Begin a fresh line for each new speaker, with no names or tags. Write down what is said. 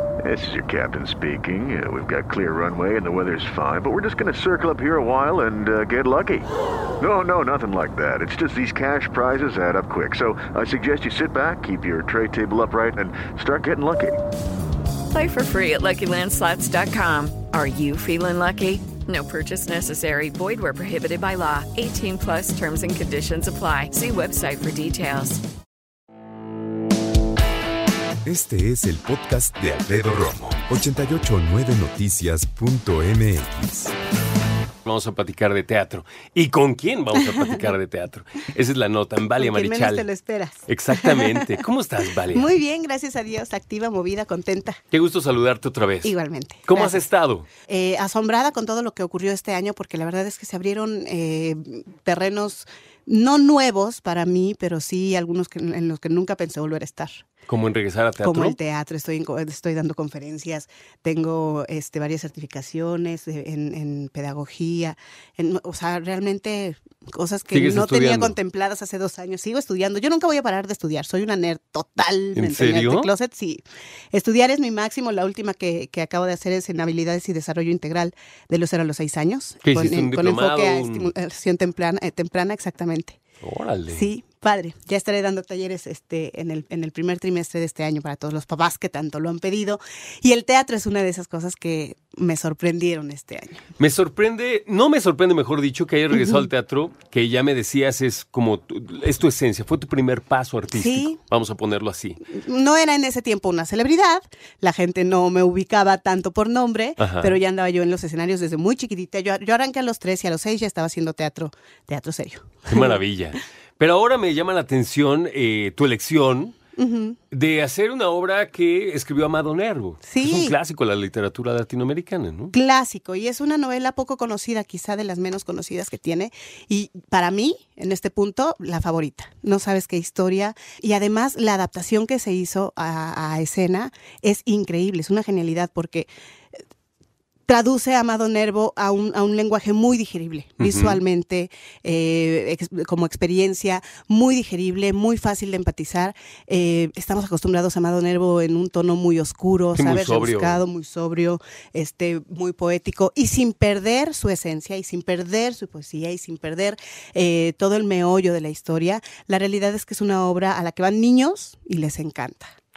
This is your captain speaking. Uh, we've got clear runway and the weather's fine, but we're just going to circle up here a while and uh, get lucky. No, no, nothing like that. It's just these cash prizes add up quick. So I suggest you sit back, keep your tray table upright, and start getting lucky.
Play for free at LuckyLandSlots.com. Are you feeling lucky? No purchase necessary. Void where prohibited by law. 18 plus terms and conditions apply. See website for details.
Este es el podcast de Alfredo Romo. 889noticias.mx.
Vamos a platicar de teatro. ¿Y con quién vamos a platicar de teatro? Esa es la nota en Valia Marichal.
menos te lo esperas.
Exactamente. ¿Cómo estás, Valia?
Muy bien, gracias a Dios, activa, movida, contenta.
Qué gusto saludarte otra vez.
Igualmente.
¿Cómo
Gracias.
has estado?
Eh, asombrada con todo lo que ocurrió este año, porque la verdad es que se abrieron eh, terrenos no nuevos para mí, pero sí algunos que- en los que nunca pensé volver a estar.
¿Cómo en regresar a teatro?
Como el teatro, estoy, estoy dando conferencias, tengo este, varias certificaciones en, en pedagogía, en- o sea, realmente cosas que
¿Sigues
no tenía contempladas hace dos años. Sigo estudiando, yo nunca voy a parar de estudiar, soy una nerd totalmente
¿En serio?
nerd de closet, sí. Estudiar es mi máximo, la última que, que acabo de hacer es en habilidades y desarrollo integral de los 0 a los 6 años,
¿Qué
con,
un
con enfoque a estimulación temprana, eh, temprana exactamente.
Órale.
Sí, padre. Ya estaré dando talleres este, en, el, en el primer trimestre de este año para todos los papás que tanto lo han pedido. Y el teatro es una de esas cosas que me sorprendieron este año.
Me sorprende, no me sorprende, mejor dicho, que hayas regresado al teatro, que ya me decías es como, tu- es tu esencia, fue tu primer paso artístico.
Sí.
Vamos a ponerlo así.
No era en ese tiempo una celebridad, la gente no me ubicaba tanto por nombre,
Ajá.
pero ya andaba yo en los escenarios desde muy chiquitita. Yo, yo arranqué a los tres y a los seis ya estaba haciendo teatro, teatro serio.
Qué maravilla. Pero ahora me llama la atención eh, tu elección de hacer una obra que escribió Amado Nervo.
Sí.
Es un clásico de la literatura latinoamericana, ¿no?
clásico y es una novela poco conocida, quizá de las menos conocidas que tiene y para mí, en este punto, la favorita. No sabes qué historia y además la adaptación que se hizo a, a escena es increíble, es una genialidad porque traduce a Amado Nervo a un, a un lenguaje muy digerible, visualmente, eh, ex- como experiencia, muy digerible, muy fácil de empatizar. Eh, estamos acostumbrados a Amado Nervo en un tono muy oscuro,
Sí, muy
¿sabes?
sobrio.
Rebuscado, muy sobrio, este, muy poético, y sin perder su esencia, y sin perder su poesía, y sin perder eh, todo el meollo de la historia. La realidad es que es una obra a la que van niños y les encanta.